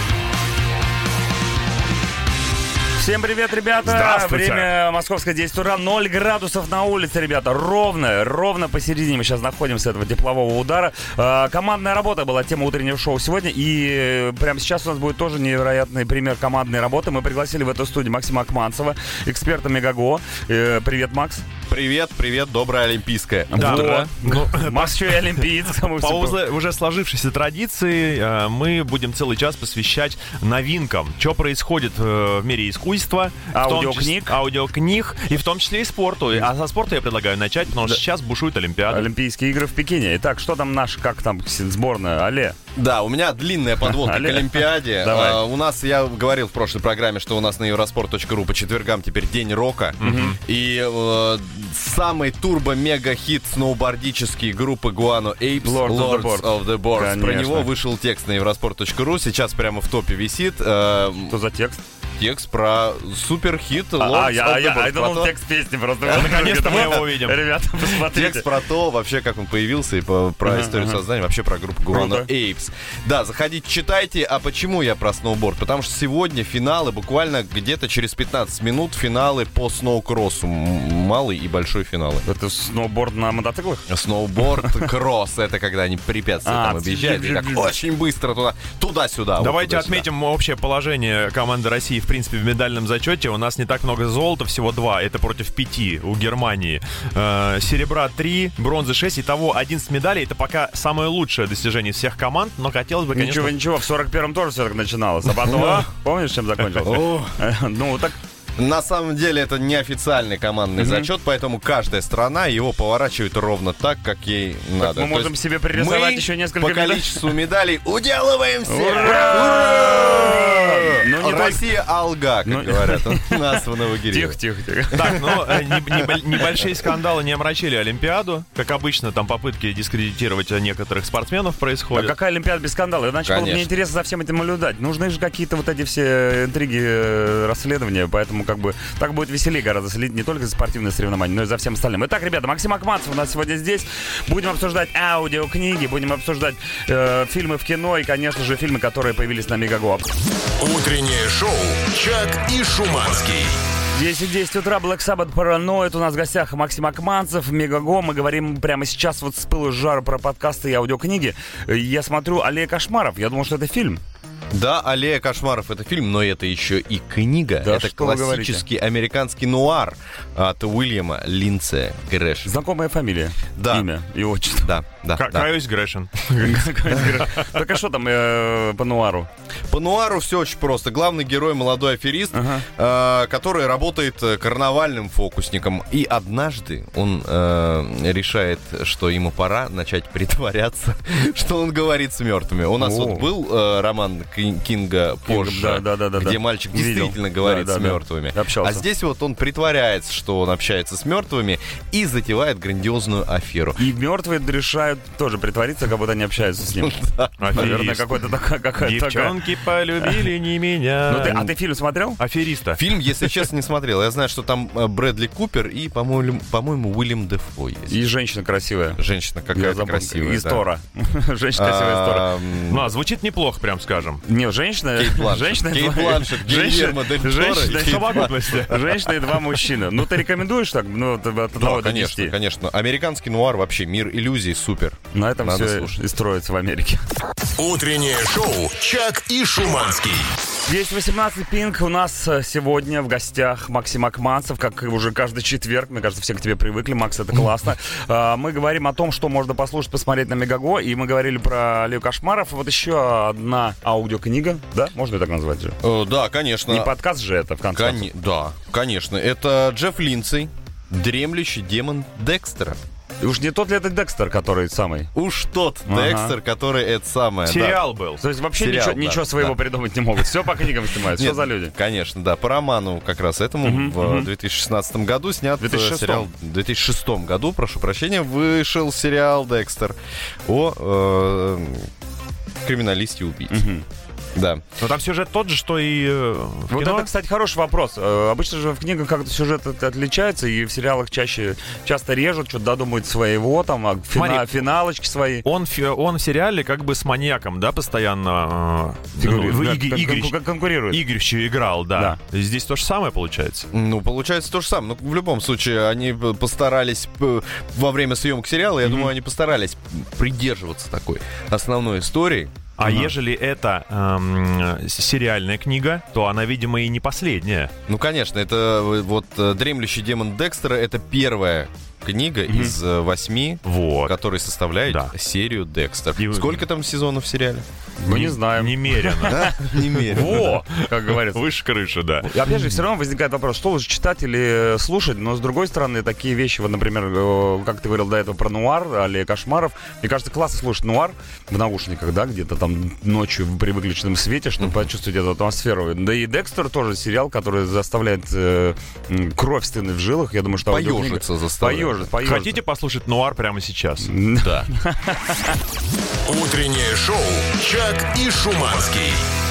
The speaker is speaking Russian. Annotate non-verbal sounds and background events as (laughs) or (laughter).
Всем привет, ребята! Здравствуйте. Время московское 10 утра, 0 градусов на улице, ребята. Ровно, ровно посередине мы сейчас находимся этого теплового удара. Э, Командная работа была тема утреннего шоу сегодня. И э, прямо сейчас у нас будет тоже невероятный пример командной работы. Мы пригласили в эту студию Максима Акманцева, эксперта Мегаго. Э, Привет, Макс. Привет, привет, добрая олимпийская. Вот. Да. Ну, (laughs) Макс еще и олимпиец. Мы По всё- уже, уже сложившейся традиции э, мы будем целый час посвящать новинкам, что происходит э, в мире искусства, в том Аудиокниг. числе- аудиокниг и в том числе и спорту. И- А со спорта я предлагаю начать, потому что сейчас бушует Олимпиада. Олимпийские игры в Пекине. Итак, что там наш, как там сборная? Алле. Да, у меня длинная подводка к Олег, Олимпиаде. (laughs) давай. А, У нас, я говорил в прошлой программе, что у нас на eurosport.ru по четвергам теперь день рока. И э, самый турбо-мега-хит сноубордический группы Guano Apes Lord of the Lords Board. of the Board. Про Конечно. него вышел текст на eurosport.ru, сейчас прямо в топе висит. э, Что за текст? текст про суперхит Lords А, а, я, of the я, Board. а я Про думал то- текст песни просто. Наконец-то мы его (laughs) увидим. Ребята, посмотрите. Текст про то, вообще, как он появился, и по- про Ага, историю ага. создания, вообще про группу Круто. Guano Apes. Да, заходите, читайте. А почему я про сноуборд? Потому что сегодня финалы, буквально где-то через 15 минут финалы по сноукроссу. М- Малый и большой финалы. Это сноуборд на мотоциклах? (laughs) Сноуборд кросс это когда они препятствия А, там объезжают и так бзик-бзик-бзик. очень быстро туда, туда-сюда. вот Давайте туда-сюда. отметим общее положение команды России, в принципе, в медальном зачете. У нас не так много золота, всего два. Это против пяти у Германии. Э, серебра три, бронзы шесть. Итого 11 медалей. Это пока самое лучшее достижение всех команд. Но хотелось бы, конечно... Ничего, ничего, в 41-м тоже все так начиналось. А потом, а, помнишь, чем закончилось? Э, Ну, так На самом деле это неофициальный командный зачет, поэтому каждая страна его поворачивает ровно так, как ей надо. мы То можем есть себе пририсовать мы еще несколько по медалей. (laughs) количеству медалей уделываем всех! Ура! Ну, не только- Россия алга, как Ну, (laughs) говорят у нас в Новогире. Тихо, тихо, тихо. Так, ну, э, не- не- небольшие скандалы не омрачили Олимпиаду. Как обычно, там попытки дискредитировать э, некоторых спортсменов А происходят. какая Олимпиада без скандала? Иначе было бы Конечно. неинтересно за всем этим наблюдать. Нужны же какие-то вот эти все интриги, э, расследования, поэтому как бы так будет веселее гораздо следить не только за спортивные соревнования, но и за всем остальным. Итак, ребята, Максим Акманцев у нас сегодня здесь. Будем обсуждать аудиокниги, будем обсуждать э, фильмы в кино и, конечно же, фильмы, которые появились на Мегаго. Утреннее шоу «Чак и Шуманский». 10.10 утра, Black Sabbath Paranoid. У нас в гостях Максим Акманцев, Мегаго. Мы говорим прямо сейчас вот с пылу с жару про подкасты и аудиокниги. Э, Я смотрю «Аллея кошмаров». Я думал, что это фильм. Да, «Аллея кошмаров» — это фильм, но это еще и книга. Да это что вы говорите. классический американский нуар от Уильяма Линдсе Грэш. Знакомая фамилия. Да. Имя и (laughs) отчество. Да, да, Как да. Краюсь Грешин. Так а что там э, по нуару? По нуару все очень просто. Главный герой молодой аферист, Ага. э, который работает э, карнавальным фокусником. И однажды он э, решает, что ему пора начать притворяться, (laughs) что он говорит с мертвыми. У нас О. вот был э, роман Кин- Кинга позже, да, да, да, да. где мальчик Видел. действительно говорит Да, да, с да. мертвыми. Общался. А здесь вот он притворяется, что он общается с мертвыми и затевает грандиозную аферу. (laughs) И мертвые решают тоже притвориться, как будто они общаются с (laughs) ним. Наверное, Аферист. какой-то такая какая-то такая. Девчонки полюбили не меня. Ну ты, а ты фильм смотрел? Афериста. Фильм, если честно, не смотрел. Я знаю, что там э, Брэдли Купер и, по-моему, по-моему, Уильям Дефо есть. И женщина красивая. Женщина Я какая-то забыл. красивая. Из да. Тора. (laughs) Женщина красивая из Тора. А, м, Ну, а звучит неплохо, прям скажем. Не, женщина... Кейт Бланшетт. Женщина... Кейт Бланшетт, Гильермо Дель Торо и женщина- Кейт Совокупности. (laughs) Женщина и два мужчины. Ну, ты рекомендуешь так? Ну, от от да, одного до конечно, десяти. конечно. Американский нуар вообще мир иллюзий супер. На этом Надо все слушать. и строится в Америке. Утреннее шоу «Чак и Шуманский». 10.18 пинг. У нас э, сегодня в гостях Максим Акманцев, как и уже каждый четверг. Мне кажется, все к тебе привыкли. Макс, это (laughs) классно. А, Мы говорим о том, что можно послушать, посмотреть на Мегаго. И мы говорили про Аллею Кошмаров. И Вот еще одна аудиокнига, да? Можно ее так назвать же? Э, да, конечно. Не подкаст же это, в конце концов. Коне- Да, конечно. Это Джефф Линдси, дремлющий демон Декстера. И Уж не тот ли это Декстер, который самый? Уж тот Ага. Декстер, который это самое. да. Сериал был. То есть вообще Сериал, ничего, да, ничего своего да. придумать не могут. Все по книгам снимают. Что Нет, за люди? Конечно, да. По роману как раз этому в э, 2016 году снят э, 2006. сериал. В 2006 году, прошу прощения, вышел сериал «Декстер» о э, криминалисте убийце. Да. Но Ну, там сюжет тот же, что и э, в Вот кино. это, кстати, хороший вопрос. Э, Обычно же в книгах как-то сюжет от- отличается, и в сериалах чаще часто режут, что-то додумают своего, там, а фина- Смотри. финалочки свои. Он, фи- он в сериале как бы с маньяком, да, постоянно э, Фигури- ну, да, Игорь- кон- Игорь- кон- кон- конкурируют. Игоревичу играл, да. Здесь то же самое получается. Ну, получается то же самое. Ну, в любом случае, они п- постарались п- во время съемок сериала, я думаю, они постарались придерживаться такой основной истории. А ежели это эм, с- сериальная книга, то она, видимо, и не последняя. Ну, конечно, это э, вот э, «Дремлющий демон Декстера» — это первая книга из э, восьми, Вот. которые составляют Да. серию «Декстер». И вы- Сколько там сезонов в сериале? Мы Ну, не знаем. (laughs) Немерено. (laughs) Немерено. Во, как говорится. Выше крыши, да. И опять же, все равно возникает вопрос, что лучше читать или э, слушать, но с другой стороны, такие вещи, вот, например, э, как ты говорил до этого про нуар, али кошмаров, мне кажется, классно слушать нуар в наушниках, да, где-то там ночью при выключенном свете, чтобы почувствовать эту атмосферу. Да и Декстер тоже сериал, который заставляет э, м, кровь стыны в жилах, я думаю, что... аудиокнига- Поежиться заставляет. Поежит, поежит. Хотите послушать нуар прямо сейчас? Да. Утреннее шоу «Чак и Шуманский».